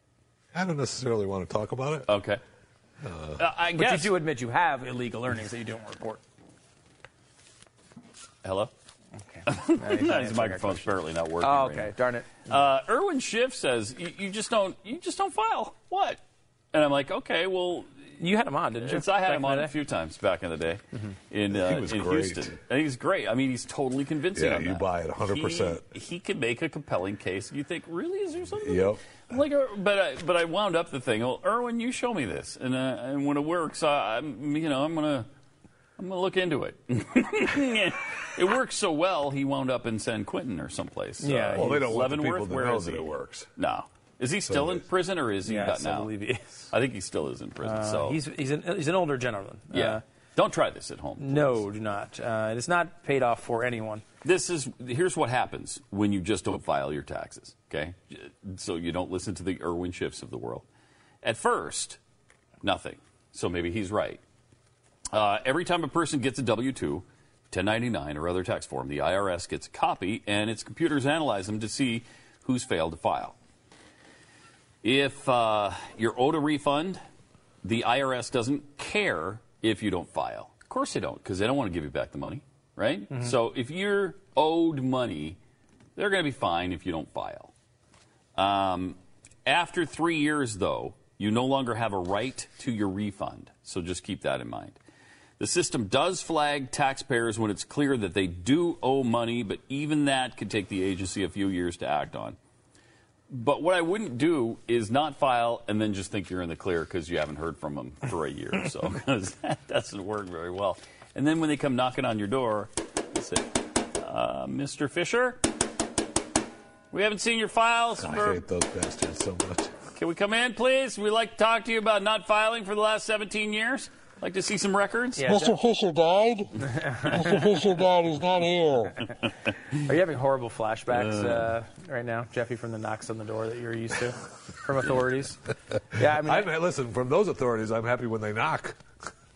I don't necessarily want to talk about it. Okay. Uh, I But guess. you do admit you have illegal earnings that you don't report. Hello. Okay. Now you can His answer my microphone's question. apparently not working. Oh, right now. okay. Darn it. Uh, Erwin Schiff says you, you just don't you just don't file. What? And I'm like, okay, well, You had him on, didn't you? since I had Back him in the on day? a few times back in the day in, uh, Mm-hmm. He was in great. Houston, and he's great. I mean, he's totally convincing. Yeah, on you that. buy it 100%. He, he can make a compelling case. You think, really? Is there something? Yep. Like, uh, but I, but I wound up the thing. Well, Erwin, you show me this, and uh, and when it works, I, I'm you know I'm gonna I'm gonna look into it. it works so well, he wound up in San Quentin or someplace. Yeah, Uh, well, they don't want the Leavenworth, people to where know is that he? it works. No, is he still in they- prison or is he Yes, gotten I out? believe he is. I think he still is in prison. Uh, so he's he's an, he's an older gentleman. yeah. Uh, don't try this at home. no, do not. Uh, it is not paid off for anyone. This is here's what happens when you just don't file your taxes. Okay, so you don't listen to the Irwin Schiffs of the world. At first, nothing. So maybe he's right. Uh, every time a person gets a W two, 1099 or other tax form, the IRS gets a copy, and its computers analyze them to see who's failed to file. If uh, you're owed a refund, the IRS doesn't care if you don't file. Of course they don't, because they don't want to give you back the money, right? So if you're owed money, they're going to be fine if you don't file. Um, after three years, though, you no longer have a right to your refund. So just keep that in mind. The system does flag taxpayers when it's clear that they do owe money, but even that could take the agency a few years to act on. But what I wouldn't do is not file and then just think you're in the clear because you haven't heard from them for a year or so, 'cause that doesn't work very well. And then when they come knocking on your door, they say, uh, Mr. Fisher, we haven't seen your files I for hate those bastards so much. can we come in, please? We'd like to talk to you about not filing for the last 17 years. Like to see some records. Yeah, Jeff, Fisher died. Mr. Fisher died. He's not here. are you having horrible flashbacks uh, right now, Jeffy, from the knocks on the door that you're used to from authorities? yeah, I mean, I'm, listen, from those authorities, I'm happy when they knock.